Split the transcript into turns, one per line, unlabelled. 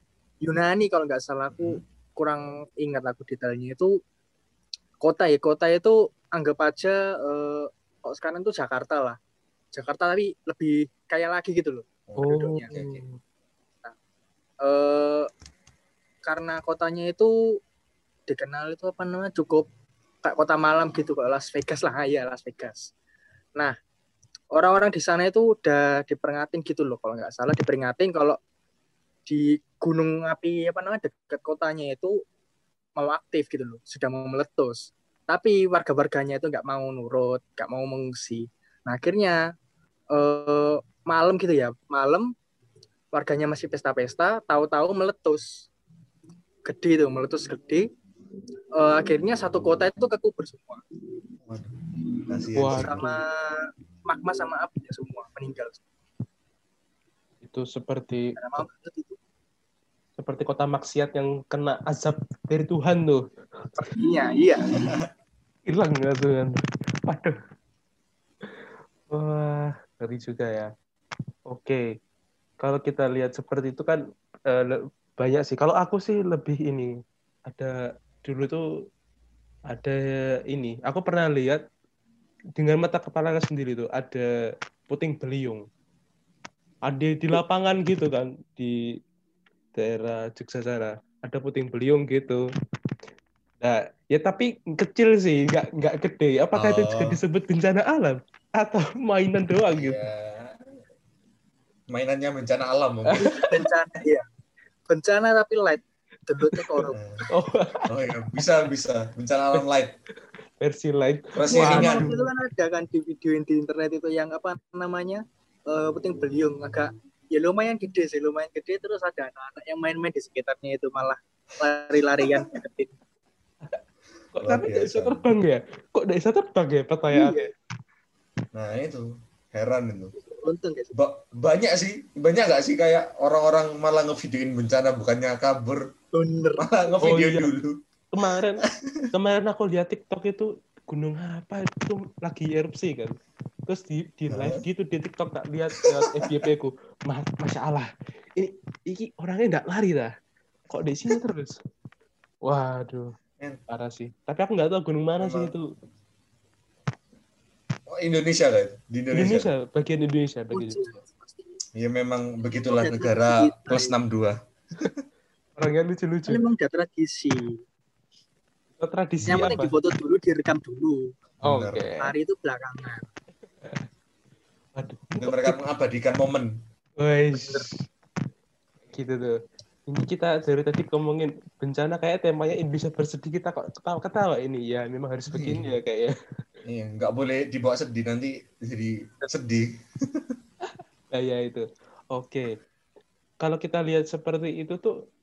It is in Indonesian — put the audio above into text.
Yunani kalau nggak salah aku kurang ingat aku detailnya itu kota ya kota itu anggap aja eh, kok sekarang tuh Jakarta lah Jakarta tapi lebih kaya lagi gitu loh
Oh,
penduduknya.
oke, oke.
eh karena kotanya itu dikenal itu apa namanya cukup kayak kota malam gitu kayak Las Vegas lah ya Las Vegas. Nah orang-orang di sana itu udah diperingatin gitu loh kalau nggak salah diperingatin kalau di gunung api apa namanya dekat kotanya itu mau aktif gitu loh sudah mau meletus tapi warga-warganya itu nggak mau nurut nggak mau mengungsi nah akhirnya eh, malam gitu ya malam warganya masih pesta-pesta tahu-tahu meletus gede tuh meletus gede Eh, akhirnya satu kota itu kekubur semua.
Wah.
sama magma sama apinya semua meninggal
Itu seperti
itu.
seperti kota maksiat yang kena azab dari Tuhan tuh.
Iya, iya.
Hilang nggak tuh? Waduh. Wah, ngeri juga ya. Oke. Kalau kita lihat seperti itu kan le- banyak sih. Kalau aku sih lebih ini ada dulu tuh ada ini. Aku pernah lihat dengan mata kepala sendiri tuh ada puting beliung. Ada di lapangan gitu kan di daerah Jogja sana. Ada puting beliung gitu. Nah, ya tapi kecil sih, nggak nggak gede. Apakah itu juga
Oh.
disebut bencana alam atau mainan doang gitu?
Ya, mainannya bencana alam mungkin.
Bencana, iya. Bencana tapi light. Debutnya korup.
Oh,
Oh iya, bisa bisa bencana alam light.
versi lain.
Versi
Wah,
ringan.
itu kan ada kan di video di internet itu yang apa namanya eh puting beliung agak ya lumayan gede sih lumayan gede terus ada anak-anak yang main-main di sekitarnya itu malah lari-larian.
Kok tapi nggak bisa terbang ya? Kok nggak bisa terbang ya pertanyaan?
Iya,
Nah itu heran itu.
untung guys.
Ba- banyak sih, banyak nggak sih kayak orang-orang malah ngevideoin bencana bukannya kabur,
Bener.
malah ngevideo
Oh, iya.
dulu.
Kemarin kemarin aku lihat TikTok itu gunung apa itu lagi erupsi kan. Terus di di live gitu di TikTok tak lihat lihat FYP ku. Ma- Masya Allah. Ini ini orangnya nggak lari dah. Kok di sini terus? Waduh.
Men.
Parah sih. Tapi aku nggak tahu gunung mana sih
Emang.
itu.
Oh, Indonesia kan? Di Indonesia.
Indonesia, bagian Indonesia, bagian
Uji.
Ya memang begitulah
Udah
negara
tradisi.
plus 62.
Orangnya lucu-lucu.
Memang udah tradisi.
Tradisi
Yang penting difoto dulu, direkam dulu.
Oh. Oke.
Lari itu belakangan.
Waduh.
Itu mereka mengabadikan momen.
Wes. Gitu tuh. Ini kita dari tadi ngomongin bencana kayak temanya Indonesia bersedih kita kok ketawa-ketawa ini ya memang harus begini ya kayaknya.
Iya, nggak boleh dibawa sedih nanti jadi sedih.
Nah, ya itu. Oke. Kalau kita lihat seperti itu tuh